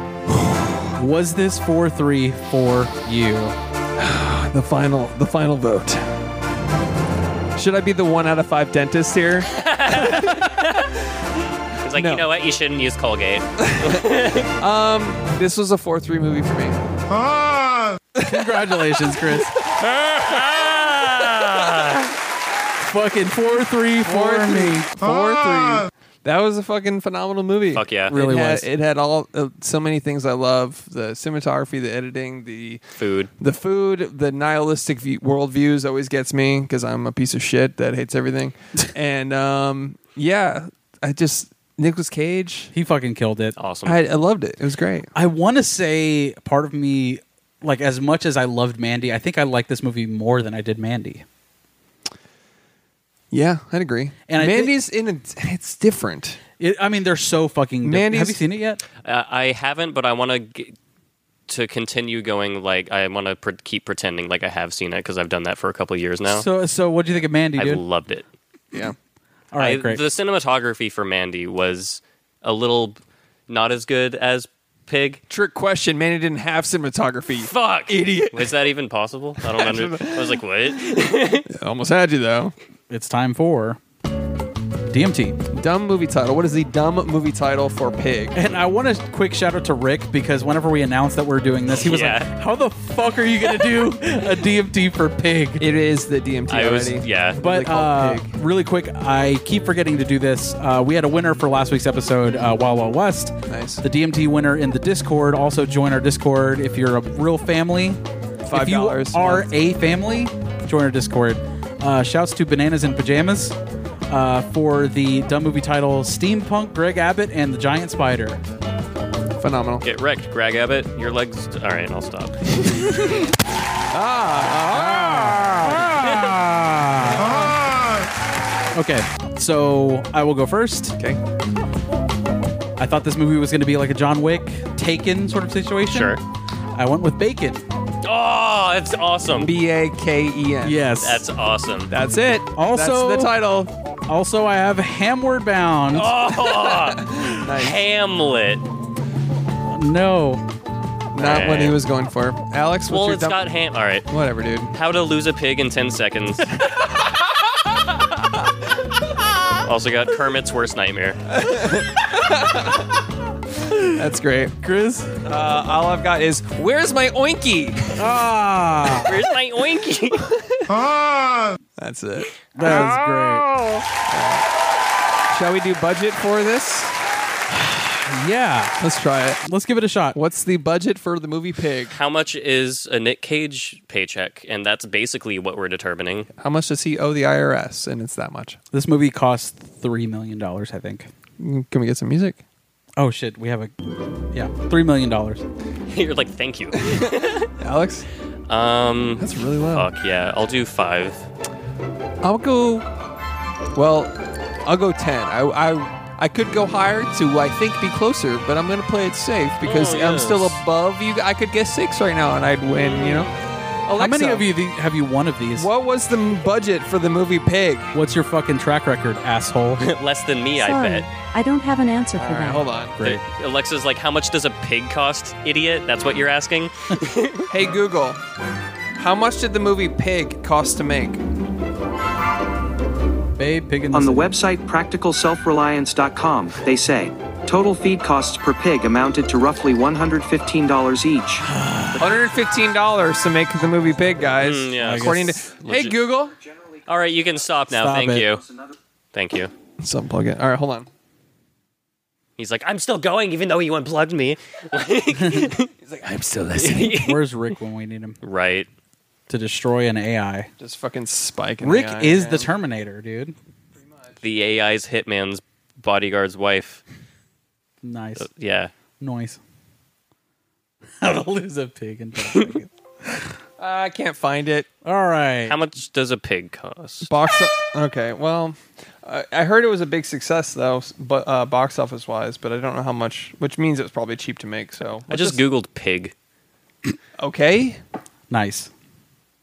was this 4 3 for you? The final the final vote. Should I be the one out of five dentist here? It's like, No. you know what? You shouldn't use Colgate. This was a 4 3 movie for me. Congratulations, Chris. Fucking four three for me. 4 3. That was a fucking phenomenal movie. Fuck yeah. Really it had, was. It had all uh, so many things I love: the cinematography, the editing, the Food. the food, the nihilistic view, worldviews always gets me because I'm a piece of shit that hates everything. and um, yeah, I just Nicolas Cage. He fucking killed it. Awesome. I, I loved it. It was great. I want to say part of me, like as much as I loved Mandy, I think I like this movie more than I did Mandy. Yeah, I'd agree. And I Mandy's in a, it's different. It, I mean, they're so fucking. Mandy, Mandy's- have you seen it yet? Uh, I haven't, but I want to g- to continue going. Like I want to pre- keep pretending like I have seen it because I've done that for a couple years now. So, so what do you think of Mandy, I've dude? loved it. Yeah. All right, I- great. The cinematography for Mandy was a little not as good as Pig. Trick question. Mandy didn't have cinematography. Fuck, Idiot. Was that even possible? I don't understand. I was like, what? Almost had you though. it's time for DMT. Dumb movie title. What is the dumb movie title for Pig? And I want a quick shout out to Rick because whenever we announced that we are doing this, he was Yeah. like, "How the fuck are you gonna do a DMT for pig?" It is the DMT I was already. yeah. But They call it uh, pig. really quick, I keep forgetting to do this. Uh, we had a winner for last week's episode, uh, Wild Wild West. Nice. The DMT winner in the Discord. Also join our Discord if you're a real family. Five if you dollars a are month. a family, join our Discord. Uh, shouts to Bananas in Pajamas uh, for the dumb movie title Steampunk, Greg Abbott, and the Giant Spider. Phenomenal. Get wrecked, Greg Abbott. Your legs. All right, I'll stop. Okay, so I will go first. Okay. I thought this movie was going to be like a John Wick, Taken sort of situation. Sure. I went with Bacon. Oh, that's awesome. B A K E N. Yes. That's awesome. That's it. Also- That's the title. Oh. Also, I have Hamward Bound. Hamlet. No. Not what he was going for. Alex, what's Well, your it's dumb- got ham. All right. Whatever, dude. How to lose a pig in 10 seconds. also got Kermit's worst nightmare. That's great. Chris? Uh, all I've got is where's my oinky? Ah, Where's my oinky? That's it. that was Ah! Shall we do budget for this? great. Yeah. Let's try it. Let's give it a shot. What's the budget for the movie Pig? How much is a Nick Cage paycheck? And that's basically what we're determining. How much does he owe the IRS? And it's that much. This movie cost $3 million, I think. Mm, Can we get some music? Oh, shit. We have a. Yeah, $3 million. You're like, thank you. Alex, Um, that's really low. fuck yeah. I'll do five. I'll go. Well, I'll go ten. I, I I could go higher to I think be closer, but I'm gonna play it safe because Oh, I'm yes. still above you. I could get six right now and I'd win. You know. Alexa, How many of you thi- have you won of these? What was the m- budget for the movie Pig? What's your fucking track record, asshole? Less than me, I Sorry, bet. I don't have an answer for All right, that. hold on. Great. Alexa's like, how much does a pig cost, idiot? That's what you're asking? Hey Google, how much did the movie Pig cost to make? Babe, pig in On the City. website practicalselfreliance.com, they say total feed costs per pig amounted to roughly $115 each. 115 dollars to make the movie Pig, guys. Mm, yeah. I According to guess Hey legit- Google, All right, you can stop now. Stop thank it. you. Thank you. let's unplug it. All right, hold on. He's like, I'm still going, even though you unplugged me. I'm still listening. Where's Rick when we need him? Right. To destroy an AI. Just fucking spike. in Rick the eye, is man. the Terminator, dude. The AI's hitman's bodyguard's wife. Uh, Nice. Uh, Yeah. Noise. How to lose a pig in 10 seconds. I can't find it. All right. How much does a pig cost? Box. okay. Well, I I heard it was a big success though, s- but uh, box office wise. But I don't know how much, which means it was probably cheap to make. So I just googled pig. okay. Nice.